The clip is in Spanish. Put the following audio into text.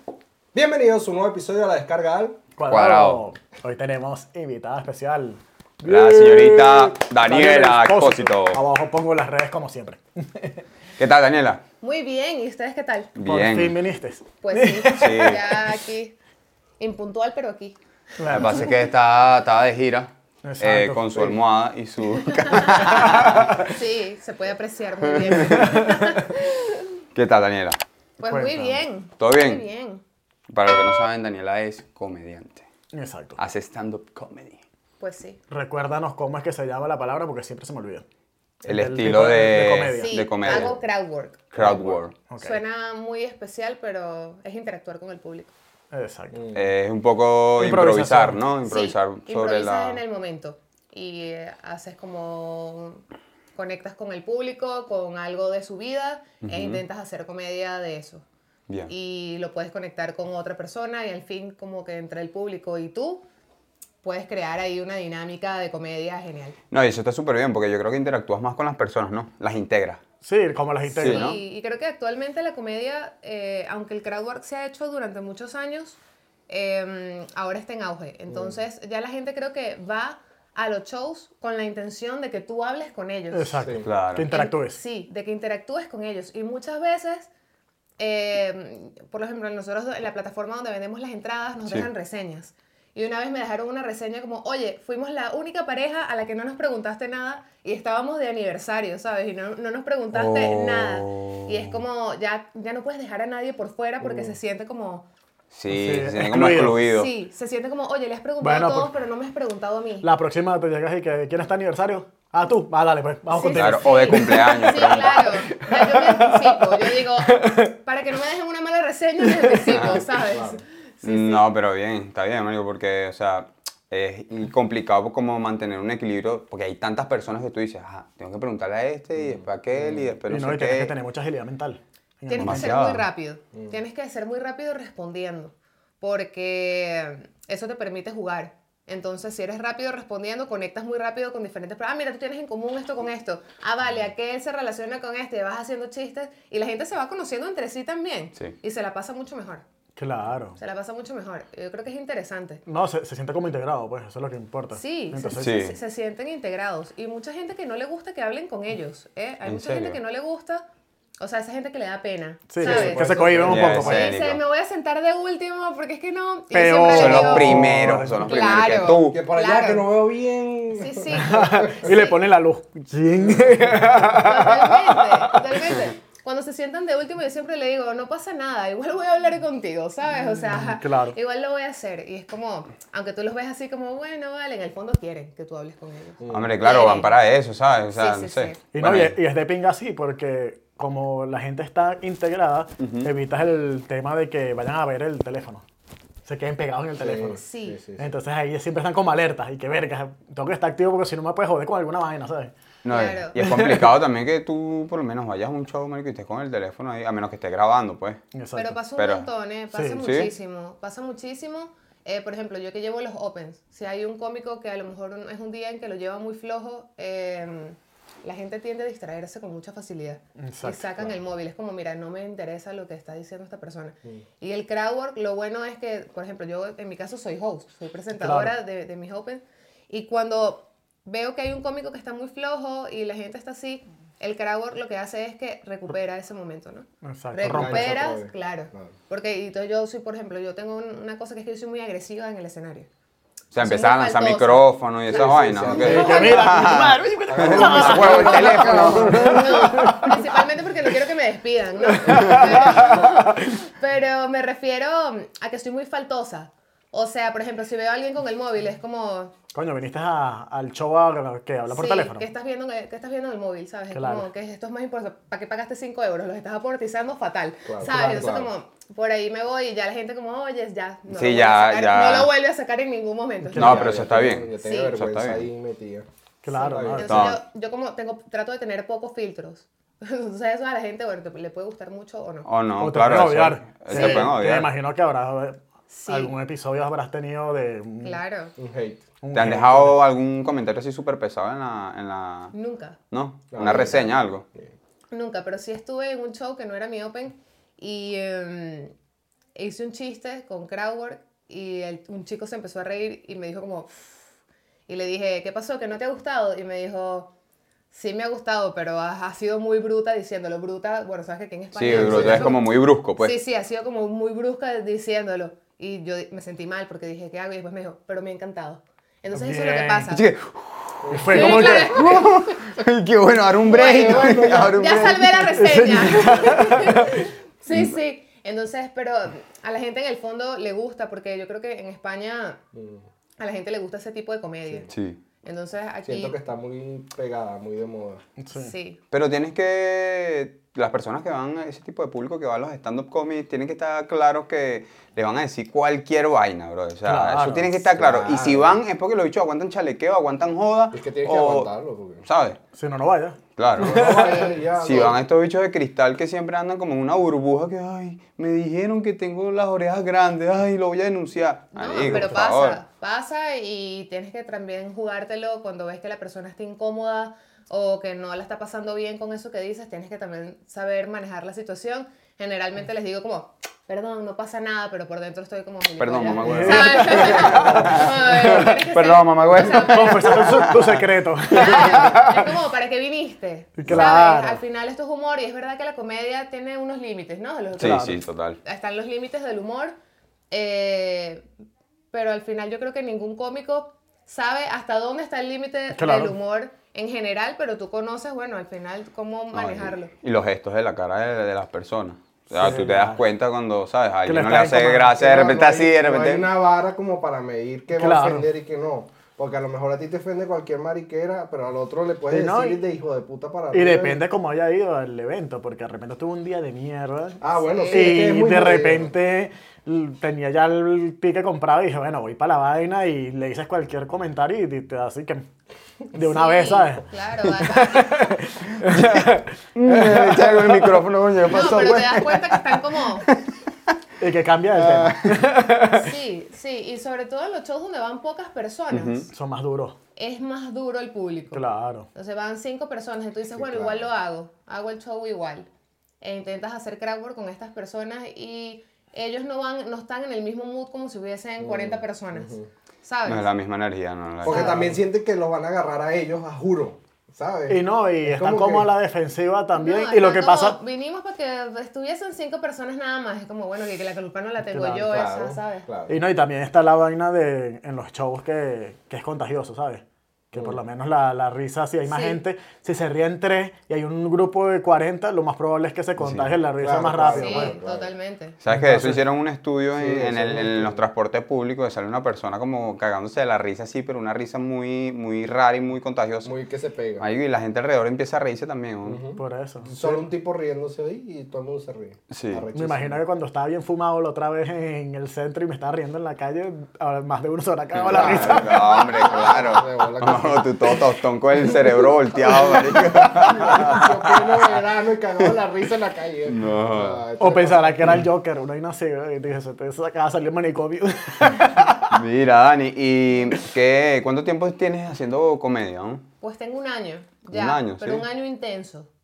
Bienvenidos a un nuevo episodio de La Descarga Al. Cuadrado. Hoy tenemos invitada especial. La señorita Daniela Expósito. Abajo pongo las redes como siempre. ¿Qué tal, Daniela? Muy bien, ¿y ustedes qué tal? Por fin Bien. viniste. Pues sí, Sí. ya aquí. Impuntual, pero aquí. Lo que pasa es que está, está de gira Exacto. eh, con su almohada y su... Sí, se puede apreciar muy bien. ¿Qué tal, Daniela? Pues muy Cuéntame. bien. ¿Todo bien? Muy bien. Para los que no saben, Daniela es comediante. Exacto. Hace stand-up comedy. Pues sí. Recuérdanos cómo es que se llama la palabra porque siempre se me olvida. El Del estilo tipo de, comedia. Sí, de comedia. hago crowdwork. Crowdwork. Ok, Suena muy especial, pero es interactuar con el público. Exacto. Eh, es un poco improvisar, Improvisación. ¿no? Improvisar sí, sobre improvisas la... en el momento y eh, haces como conectas con el público, con algo de su vida e intentas hacer comedia de eso. Bien. Y lo puedes conectar con otra persona y al fin como que entre el público y tú puedes crear ahí una dinámica de comedia genial. No, y eso está súper bien porque yo creo que interactúas más con las personas, ¿no? Las integras. Sí, como las integras. Sí, ¿no? y, y creo que actualmente la comedia, eh, aunque el crowdwork se ha hecho durante muchos años, eh, ahora está en auge. Mm. Entonces ya la gente creo que va a los shows con la intención de que tú hables con ellos. Exacto. Sí. Claro. Que interactúes. Sí, de que interactúes con ellos. Y muchas veces, eh, por ejemplo, nosotros en la plataforma donde vendemos las entradas nos Sí. dejan reseñas. Y una vez me dejaron una reseña como, oye, fuimos la única pareja a la que no nos preguntaste nada y estábamos de aniversario, ¿sabes? Y no, no nos preguntaste Oh. nada. Y es como, ya, ya no puedes dejar a nadie por fuera porque se siente como... Sí, Sí, se siente como excluido. excluido. Sí, se siente como, oye, le has preguntado Bueno, a todos, porque- pero no me has preguntado a mí. La próxima te llegas y que ¿quién está aniversario? Ah, tú. Ah, dale, pues vamos Sí, contigo. Claro, o de cumpleaños, Sí, pregunta. claro. Ya yo me anticipo. Yo digo, para que no me dejen una mala reseña, me anticipo, ¿sabes? Sí, sí. No, pero bien, está bien, marico, porque, o sea, es complicado como mantener un equilibrio, porque hay tantas personas que tú dices, ah, tengo que preguntarle a este, y después a aquel, y después no, Mm. y no, sé y qué. tienes que tener mucha agilidad mental. en el Tienes que momento. ser Demasiado. muy rápido. Tienes que ser muy rápido respondiendo. Porque eso te permite jugar. Entonces, si eres rápido respondiendo, conectas muy rápido con diferentes. Ah, mira, tú tienes en común esto con esto. Ah, vale, aquel se relaciona con este. Vas haciendo chistes y la gente se va conociendo entre sí también. Sí. Y se la pasa mucho mejor. Claro. Se la pasa mucho mejor. Yo creo que es interesante. No, se, se siente como integrado, pues, eso es lo que importa. Sí, se- Entonces, Sí. se, se sienten integrados. Y mucha gente que no le gusta que hablen con ellos. ¿eh? Hay ¿En mucha serio? gente que no le gusta, o sea, esa gente que le da pena. Sí, que se- ¿sabes? que se cohibe un Ya, ese- poco. Pues. Y dice, me voy a sentar de último porque es que no. Y yo Peor. siempre le Son los digo- primeros, son los primeros que Claro. tú. Que por allá Claro. que no veo bien. Sí, sí. Y le Sí, pone la luz. Chin. Totalmente, totalmente. Cuando se sientan de último, yo siempre le digo, no pasa nada, igual voy a hablar contigo, ¿sabes? O sea, Mm, claro. igual lo voy a hacer. Y es como, aunque tú los ves así como, bueno, vale, en el fondo quieren que tú hables con ellos. Hombre, claro, van para eso, ¿sabes? O sea, Sí, sí, no sé. sí. Y, Bueno, no, y, es- y es de pinga así, porque como la gente está integrada, evitas el tema de que vayan a ver el teléfono. Se queden pegados en el este, teléfono. Sí. Entonces ahí siempre están como alertas y que verga, tengo que estar activo porque si no me puedes joder con alguna vaina, ¿sabes? no, y- Claro. Y es complicado también que tú por lo menos vayas a un show, marico, y estés con el teléfono ahí, a menos que estés grabando, pues. Exacto. Pero pasa un Pero- montón, ¿eh? Pasa Sí. muchísimo. Pasa muchísimo. Eh, por ejemplo, yo que llevo los opens, si hay un cómico que a lo mejor un- es un día en que lo lleva muy flojo, eh, la gente tiende a distraerse con mucha facilidad. y Exacto, sacan el móvil. Es como, mira, no me interesa lo que está diciendo esta persona. Y el crowdwork, lo bueno es que, por ejemplo, yo en mi caso soy host, soy presentadora Claro. de, de mis opens. Y cuando veo que hay un cómico que está muy flojo y la gente está así, el crowdwork lo que hace es que recupera ese momento, ¿no? Exacto. Rompe. Rompe recuperas, esa claro. Claro. Porque y entonces yo soy, por ejemplo, yo tengo un- una cosa que es que yo soy muy agresiva en el escenario. O sea, Son empiezas a muy lanzar faltosos. micrófonos y esas vainas, sí. ¿ok? Y que mira, madre, oye, Me huevo el teléfono. No, principalmente porque no quiero que me despidan, ¿no? Pero, pero me refiero a que soy muy faltosa. O sea, por ejemplo, si veo a alguien con el móvil, es como... Coño, viniste a- al show a- que habla por sí, teléfono. ¿qué estás, viendo, en el- ¿Qué estás viendo en el móvil? ¿Sabes? Es Claro. como que esto es más importante. ¿Para qué pagaste 5 euros? Los estás amortizando fatal. Claro, ¿Sabes? claro, Entonces, claro. como por ahí me voy y ya la gente, como, oye, ya. No Sí, lo vuelve ya, a sacar- ya. No lo vuelve a sacar en ningún momento. No, pero eso está bien. Yo Sí. tengo Eso está vergüenza bien. ahí metida. Claro, Sí, no, Entonces, Está. yo, yo como tengo, trato de tener pocos filtros. Entonces eso a la gente, bueno, te- le puede gustar mucho o no. O no, O te claro. eso- pueden obviar. eh, Sí, Te pueden Me obviar. imagino que habrás Sí. algún episodio habrás tenido de un- Claro, Un hate. un ¿Te han hate. dejado algún comentario así súper pesado en la, en la... nunca. ¿No? No, Una no. reseña, algo. Nunca, pero sí estuve en un show que no era mi open y em, hice un chiste con crowdwork y el- un chico se empezó a reír y me dijo como... "Uf". Y le dije, ¿qué pasó? ¿Que no te ha gustado? Y me dijo, sí me ha gustado, pero has, has sido muy bruta diciéndolo. Bruta, bueno, sabes que aquí en Sí, España... pero tú soy eres como muy brusco, pues. Sí, sí, ha sido como muy brusca diciéndolo. Y yo di- me sentí mal porque dije, ¿qué hago? Y después me dijo, pero me ha encantado. Entonces eso es lo que Bien. pasa. Así que, Y fue Sí, como claro. que. ¡ay, qué bueno! Ahora un break. Bueno, bueno, ya, ahora un ya break. salvé la reseña. sí, sí. Entonces, pero a la gente en el fondo le gusta porque yo creo que en España a la gente le gusta ese tipo de comedia. Sí. Entonces aquí... Siento que está muy pegada, muy de moda. Sí. Pero tienes que. Las personas que van a ese tipo de público que van a los stand-up comedy tienen que estar claros que le van a decir cualquier vaina, bro. O sea, eso Claro, tiene que estar claro. Y si claro. van es porque los bichos aguantan chalequeo, aguantan joda. Es que tienes que o- aguantarlo. Porque... ¿Sabes? Si no, no vaya. Claro. Ay, ya, Si no. van a estos bichos de cristal que siempre andan como en una burbuja que, ay, me dijeron que tengo las orejas grandes, ay, lo voy a denunciar. No, Marico, pero por pasa, favor. pasa y tienes que también jugártelo cuando ves que la persona está incómoda o que no la está pasando bien con eso que dices, tienes que también saber manejar la situación. Generalmente les digo como, perdón, no pasa nada, pero por dentro estoy como... Perdón, "Gilipollas". mamá, güey. ¿Sabes? Como, tienes que Perdón, ser- mamá, güey. o sea, Confesar tu- tu secreto. Claro, es como, ¿para qué viniste? ¿Sabes? Claro. Al final esto es humor y es verdad que la comedia tiene unos límites, ¿no? Los- Sí, Claro. sí, total. están los límites del humor, eh, pero al final yo creo que ningún cómico sabe hasta dónde está el límite Claro. del humor en general, pero tú conoces, bueno, al final cómo No, y- manejarlo. Y los gestos de la cara de, de las personas. O sea, Sí, tú te das claro. cuenta cuando, ¿sabes? A alguien le no le estás hace incomodando. gracia, de No, repente no hay- así, de No hay repente. una vara como para medir qué va a Claro. ofender y qué no. Porque a lo mejor a ti te ofende cualquier mariquera, pero al otro le puedes Sí, no, decir y- de hijo de puta para Y arriba. depende cómo haya ido al evento, porque de repente tuve un día de mierda. Ah, bueno, y sí. es que es muy de jodido. repente l- tenía ya el ticket comprado y dije, bueno, voy para la vaina y le dices cualquier comentario y te- te así que de una Sí, vez, ¿sabes? Claro, acá- Echa algo en el micrófono, coño, ¿qué no, pasó, pero te güey? das cuenta que están como... Y que cambia el Ah. tema. Sí, sí, y sobre todo en los shows donde van pocas personas, Son más duros. es más duro el público. Claro. Entonces van cinco personas y tú dices, bueno, claro. igual lo hago, hago el show igual. E intentas hacer crowdwork con estas personas y ellos no van, no están en el mismo mood como si hubiesen 40 personas, ¿sabes? No es la misma energía, no. la- Porque también sienten que los van a agarrar a ellos, a juro. ¿Sabes? Y no, y Es están como como a que- la defensiva también. No, y lo está que como, pasa. Vinimos para que estuviesen cinco personas nada más. Es como, bueno, que, que la culpa no la tengo Claro, yo, Claro, esa, ¿sabes? claro. Y no, y también está la vaina de en los shows que, que es contagioso, ¿sabes? Que por lo menos la, la risa, si hay más Sí. gente, si se ríen tres y hay un grupo de 40, lo más probable es que se contagie la risa Claro, más claro. Sí, rápido. pues. bueno, claro. totalmente. ¿Sabes que de eso hicieron un estudio en, en eso el- es en los transportes públicos que sale una persona como cagándose de la risa así, pero una risa muy, muy rara y muy contagiosa. Muy que se pega. Ahí, y la gente alrededor empieza a reírse también. ¿no? Por eso. Solo un tipo riéndose ahí y todo el mundo se ríe. Sí. Me imagino que cuando estaba bien fumado la otra vez en el centro y me estaba riendo en la calle, ahora más de uno se habrá cagado la Claro, risa. no, hombre, De claro. bola que No, tú todo tostón con el cerebro volteado, marico. Yo pleno verano y cagado la risa en la calle. Ah, este No. Ay, O te- pensará que era el Joker, una inactiva, y dije, se te acaba de salir el manicomio. Mira, Dani, ¿y qué? ¿Cuánto tiempo tienes haciendo comedia? no? Pues tengo un año, ya. Un año, pero sí. un año intenso.